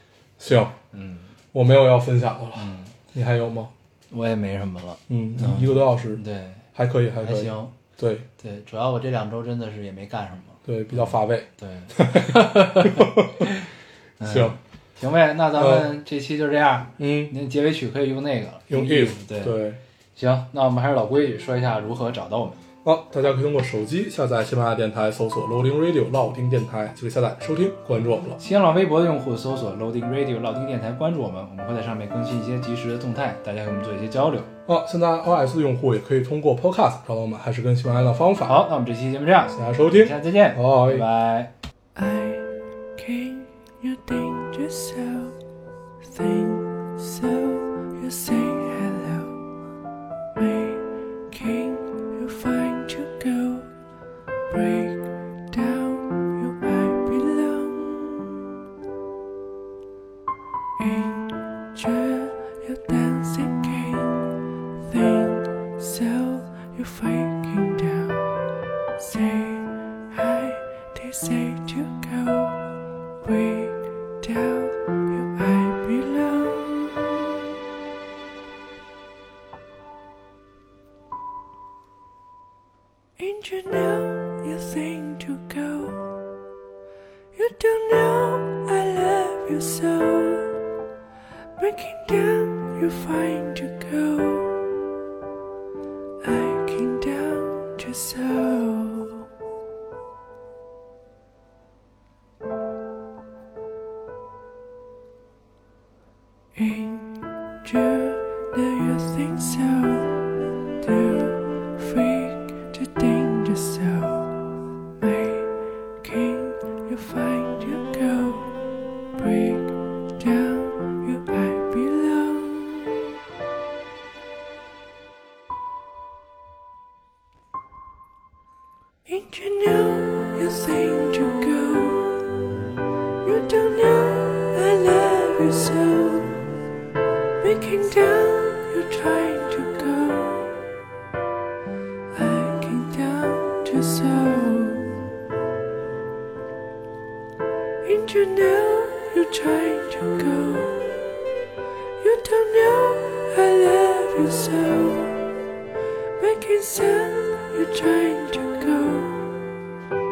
行，嗯，我没有要分享的了，你还有吗？我也没什么了。嗯，一个多小时，对，还可以，还还可以。行。对对，主要我这两周真的是也没干什么。对，比较乏味。对， 嗯行，行呗，那咱们这期就这样。嗯，那结尾曲可以用那个，用 if if 对对。行，那我们还是老规矩，说一下如何找到我们。好，大家可以通过手机下载喜马拉雅电台，搜索 Loading Radio 老丁电台，就可以下载收听，关注我们了。新浪微博的用户搜索 Loading Radio 老丁电台，关注我们，我们会在上面更新一些及时的动态，大家和我们做一些交流。啊，现在 iOS 用户也可以通过 Podcast 找到我们，还是跟喜马拉雅的方法。，好，那我们这期节目这样，大家收大听。家再见，好拜拜。 I can you think yourself think so you say hello making you find you go break down you I belong angel you dancing king think so you faking down say hi, they say to go. We tell you I belong. And you know you think to go. You don't know I love you so. Breaking down, you find to go. I came down to so. Angel, do you think so? Do freak to danger so? Making you find you go, break down you I belong. Ain't you know you think to go? You don't know I love you so. Breaking down, you're trying to go. I came down to so. Ain't you know you're trying to go? You don't know I love you so. Making sound, you're trying to go.